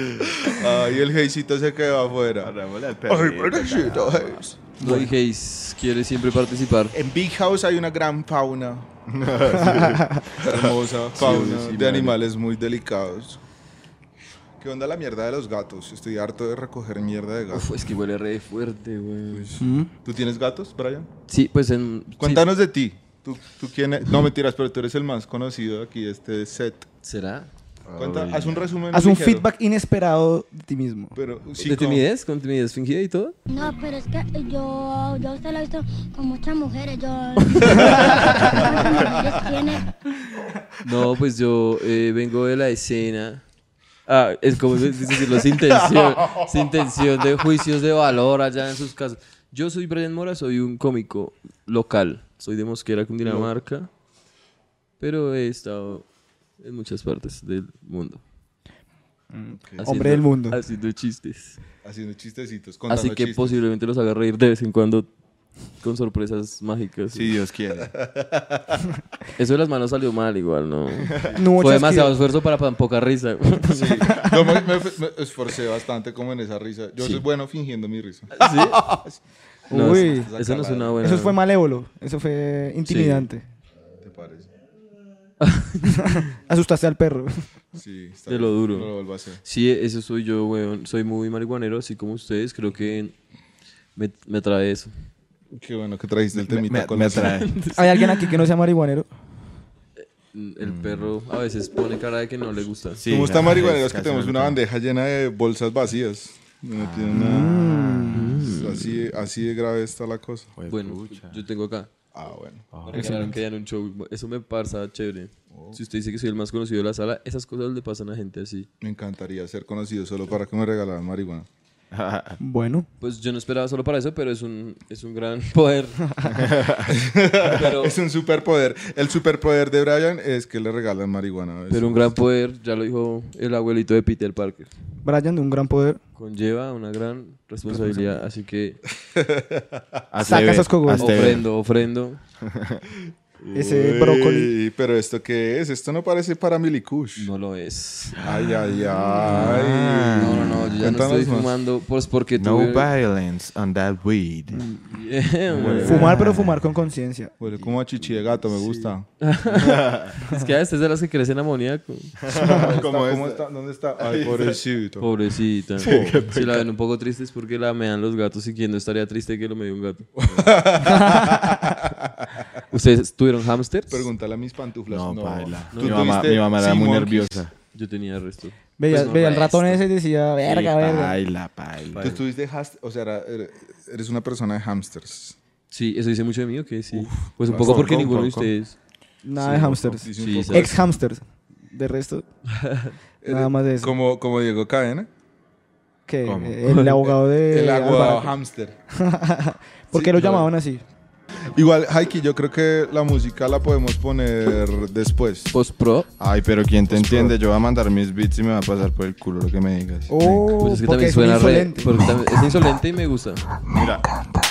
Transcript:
Ay, el jeycito se quedó afuera. Ay, pobrecito, Hayes. No dijéis, quiere siempre participar. En Big House hay una gran fauna. Hermosa fauna sí, de madre. animales muy delicados. ¿Qué onda la mierda de los gatos? Estoy harto de recoger mierda de gatos. Uf, es que huele re fuerte, güey. ¿Tú tienes gatos, Brian? Mm. Sí, pues en. sí. Pues, Cuéntanos de ti. ¿Tú, tú quién es? No, mentiras, pero tú eres el más conocido aquí de este set. ¿Será? Ah, Cuenta, haz un resumen. Haz un ligero. feedback inesperado de ti mismo. Pero, sí, ¿De como- timidez? ¿Con timidez fingida y todo? No, pero es que yo, yo a usted lo he visto con muchas mujeres. Yo. mujeres tiene? No, pues yo eh, vengo de la escena. Ah, es como se- se- decirlo, sin tensión, sin tensión de juicios de valor allá en sus casas. Yo soy Brian Mora, soy un cómico local. Soy de Mosquera, Cundinamarca. Pero he estado en muchas partes del mundo. Haciendo- Hombre del mundo. Haciendo chistes. Haciendo chistecitos. Así que chistes. posiblemente los haga reír de vez en cuando con sorpresas mágicas. Si Dios quiere. Eso de las manos salió mal igual, ¿no? No muchas Fue demasiado que- esfuerzo para tan poca risa. Sí. Yo me, me- me esforcé bastante como en esa risa. Yo Sí. soy bueno fingiendo mi risa. No, Uy. eso- eso no es una buena. Eso fue malévolo. Eso fue intimidante. ¿Te parece? Asustaste al perro. Sí, está De lo bien. duro. No lo vuelvo a hacer. Sí, eso soy yo, weón. Soy muy marihuanero, así como ustedes. Creo que me, me trae eso. Qué bueno que trajiste el Me, temita me- con me la- atrae. ¿Hay alguien aquí que no sea marihuanero? El Mm. perro a veces pone cara de que no le gusta. Sí, Como está no, marihuaneros que casi tenemos no una lo bandeja llena de bolsas vacías. No tiene Mm. nada. Así, así de grave está la cosa. Pues, tengo. Bueno, Juepucha. yo tengo acá. Ah, bueno. Me regalaron que hayan un show. Eso me pasa chévere. Oh. Si usted dice que soy el más conocido de la sala, esas cosas le pasan a gente así. Me encantaría ser conocido solo para que me regalaran marihuana. Bueno. Pues yo no esperaba solo para eso, pero es un, es un gran poder. pero, Es un superpoder. El superpoder de Brian es que le regalan marihuana. Es- pero un gran poder, ya lo dijo el abuelito de Peter Parker. Brian de un gran poder. Conlleva una gran responsabilidad, así que Hazte Saca ver, esos cogollos. hazte ver. ofrendo, ofrendo. Ese Uy, brócoli. Pero esto qué es? Esto no parece para Milikush. No lo es. Ay, ay, ay. No, no, no, yo ya no Ah, Cuéntanos estoy más. fumando, pues porque No tuve... violence on that weed. Mm. Yeah, güey. Fumar, pero fumar con conciencia. Huele como a chichi de gato, me gusta. es que a veces de las que crecen amoníaco. ¿Cómo está? ¿Cómo está? ¿Dónde está? Ay, pobrecito. Pobrecita. si la ven un poco triste es porque la mean los gatos y quien no estaría triste que lo me dio un gato. ¿Ustedes tuvieron hamsters? Pregúntale a mis pantuflas. No, No, baila. ¿Tú Mi mamá, tuviste mi mamá era Sea muy Monkeys? nerviosa. Yo tenía resto. Veía, Pues no veía el resta. ratón ese y decía, verga, Sí, verga. Paila, paila. Tú estuviste, hast- o sea, era- er- eres una persona de hamsters. Sí, eso dice mucho de mí o qué, sí. pues un poco porque con, ninguno de con, con. ustedes. Nada de hamsters. Dice un Sí, poco. ¿sabes? Ex hamsters. De resto, nada más de eso. Como, como Diego Cadena. Que ¿Cómo? el abogado de. el Álvaro. agua hamster. ¿Por Sí, qué lo- lo llamaban así? Igual, Haiki, yo creo que la música la podemos poner después. Post-pro. Ay, pero ¿quién te entiende? Yo voy a mandar mis beats y me va a pasar por el culo lo que me digas. Oh, Pues es que porque también es un suena re. insolente. porque también- es insolente y me gusta. Mira,